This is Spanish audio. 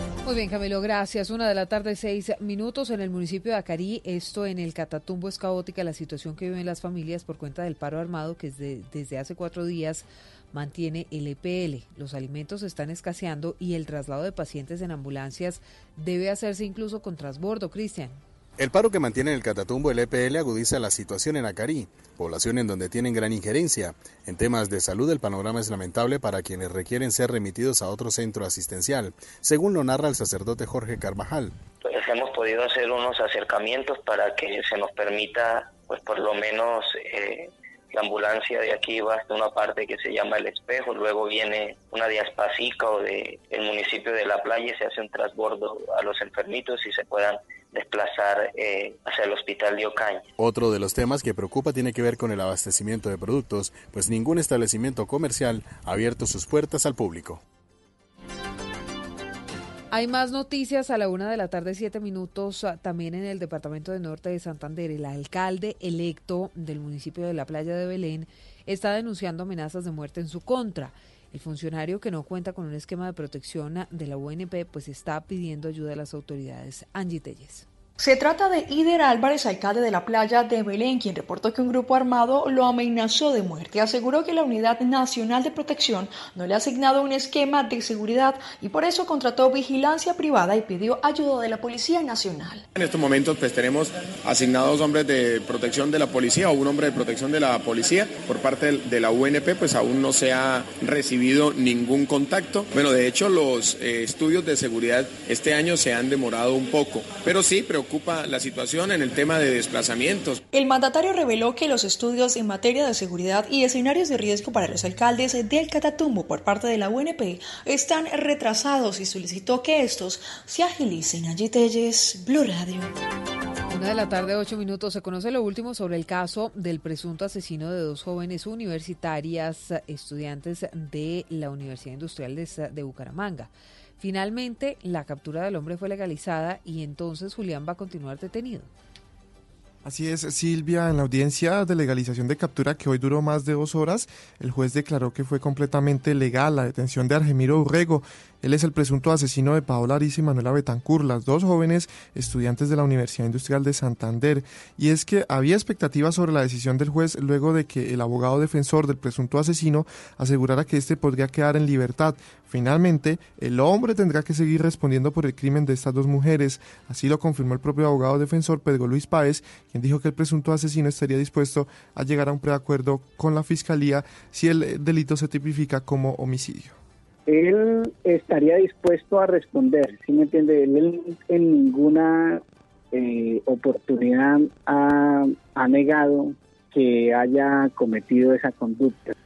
Muy bien, Camilo, gracias. Una de la tarde, seis minutos en el municipio de Acarí. Esto en el Catatumbo es caótica la situación que viven las familias por cuenta del paro armado que desde, desde hace cuatro días mantiene el EPL. Los alimentos están escaseando y el traslado de pacientes en ambulancias debe hacerse incluso con transbordo, Cristian. El paro que mantiene el Catatumbo el EPL agudiza la situación en Acarí, población en donde tienen gran injerencia. En temas de salud el panorama es lamentable para quienes requieren ser remitidos a otro centro asistencial, según lo narra el sacerdote Jorge Carvajal. Pues hemos podido hacer unos acercamientos para que se nos permita, pues por lo menos eh, la ambulancia de aquí va hasta una parte que se llama El Espejo, luego viene una de Aspacica o del el municipio de La Playa y se hace un transbordo a los enfermitos y se puedan desplazar eh, hacia el hospital de Ocaña. Otro de los temas que preocupa tiene que ver con el abastecimiento de productos, pues ningún establecimiento comercial ha abierto sus puertas al público. Hay más noticias a la una de la tarde, siete minutos, ah, también en el departamento de Norte de Santander. El alcalde electo del municipio de la Playa de Belén está denunciando amenazas de muerte en su contra. El funcionario que no cuenta con un esquema de protección de la UNP pues está pidiendo ayuda a las autoridades. Angie Telles. Se trata de Ider Álvarez, alcalde de la playa de Belén, quien reportó que un grupo armado lo amenazó de muerte. Aseguró que la Unidad Nacional de Protección no le ha asignado un esquema de seguridad y por eso contrató vigilancia privada y pidió ayuda de la Policía Nacional. En estos momentos pues tenemos asignados hombres de protección de la policía o un hombre de protección de la policía por parte de la UNP, pues aún no se ha recibido ningún contacto. Bueno, de hecho los eh, estudios de seguridad este año se han demorado un poco, pero sí preocupa ocupa la situación en el tema de desplazamientos. El mandatario reveló que los estudios en materia de seguridad y escenarios de riesgo para los alcaldes del Catatumbo por parte de la UNP están retrasados y solicitó que estos se agilicen. Allí Telles, Blue Radio. Una de la tarde, ocho minutos. Se conoce lo último sobre el caso del presunto asesino de dos jóvenes universitarias, estudiantes de la Universidad Industrial de Bucaramanga. Finalmente, la captura del hombre fue legalizada y entonces Julián va a continuar detenido. Así es, Silvia, en la audiencia de legalización de captura que hoy duró más de dos horas, el juez declaró que fue completamente legal la detención de Argemiro Urrego, él es el presunto asesino de Paola Ariza y Manuela Betancourt, las dos jóvenes estudiantes de la Universidad Industrial de Santander. Y es que había expectativas sobre la decisión del juez luego de que el abogado defensor del presunto asesino asegurara que éste podría quedar en libertad. Finalmente, el hombre tendrá que seguir respondiendo por el crimen de estas dos mujeres. Así lo confirmó el propio abogado defensor Pedro Luis Páez, quien dijo que el presunto asesino estaría dispuesto a llegar a un preacuerdo con la fiscalía si el delito se tipifica como homicidio él estaría dispuesto a responder, ¿sí me entiende? Él en ninguna eh, oportunidad ha, negado que haya cometido esa conducta.